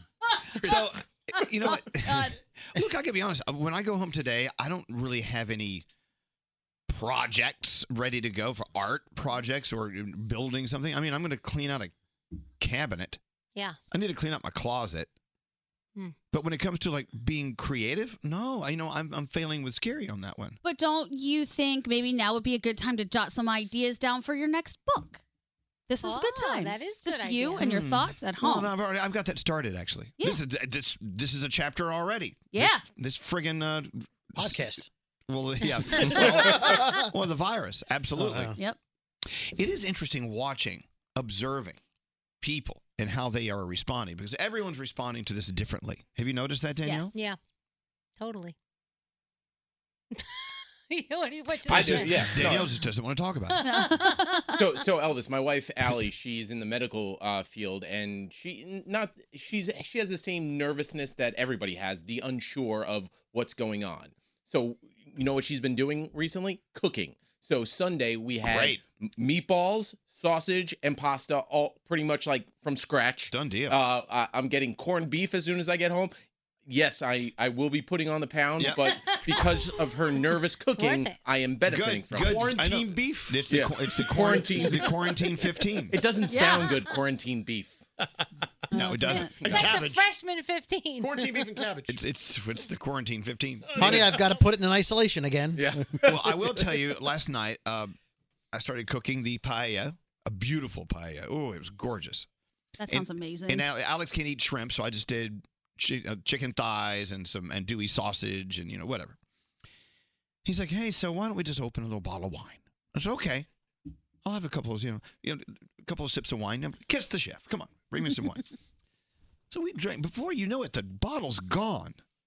so, you Oh, know what? Look, I can be honest. Uh, When I go home today, I don't really have any projects ready to go for art projects or uh, building something. I mean, I'm going to clean out a cabinet. Yeah. I need to clean out my closet. Hmm. But when it comes to like being creative, no, I you know I'm I'm failing with scary on that one. But don't you think maybe now would be a good time to jot some ideas down for your next book? This is a good Oh, time. that is a just good you idea. and your Hmm. thoughts at Well, home. no, I've already I've got that started actually. Yeah. This is uh, this this is a chapter already. Yeah. This, this friggin' uh, podcast. Well, yeah. well, well, the virus, absolutely. Uh-huh. Yep. It is interesting watching, observing people and how they are responding because everyone's responding to this differently. Have you noticed that, Danielle? Yeah. Totally. what do you, what you I just yeah. Danielle just doesn't want to talk about it. so so Elvis, my wife Allie, she's in the medical uh, field, and she not she's she has the same nervousness that everybody has, the unsure of what's going on. So you know what she's been doing recently? Cooking. So Sunday we had Great. m- meatballs, sausage, and pasta, all pretty much like from scratch. Done deal. Uh, I, I'm getting corned beef as soon as I get home. Yes, I, I will be putting on the pounds, Yep. but because of her nervous cooking, it. I am benefiting from it. Quarantine beef. It's the, Yeah. qu- it's the Quarantine. quarantine. The quarantine fifteen. It doesn't Yeah. sound good, quarantine beef. Oh, No, it doesn't. It's like the freshman 15. Quarantine beef and cabbage. It's it's it's the quarantine fifteen. Honey, I've got to put it in isolation again. Yeah. well, I will tell you. Last night, um, I started cooking the paella, a beautiful paella. Oh, it was gorgeous. That And- sounds amazing. And now Alex can't eat shrimp, so I just did chi- uh, chicken thighs and some and dewy sausage and you know whatever. He's like, hey, so why don't we just open a little bottle of wine? I said, okay, I'll have a couple of you know, you know a couple of sips of wine. Kiss the chef. Come on, bring me some wine. so we drank. Before you know it, the bottle's gone.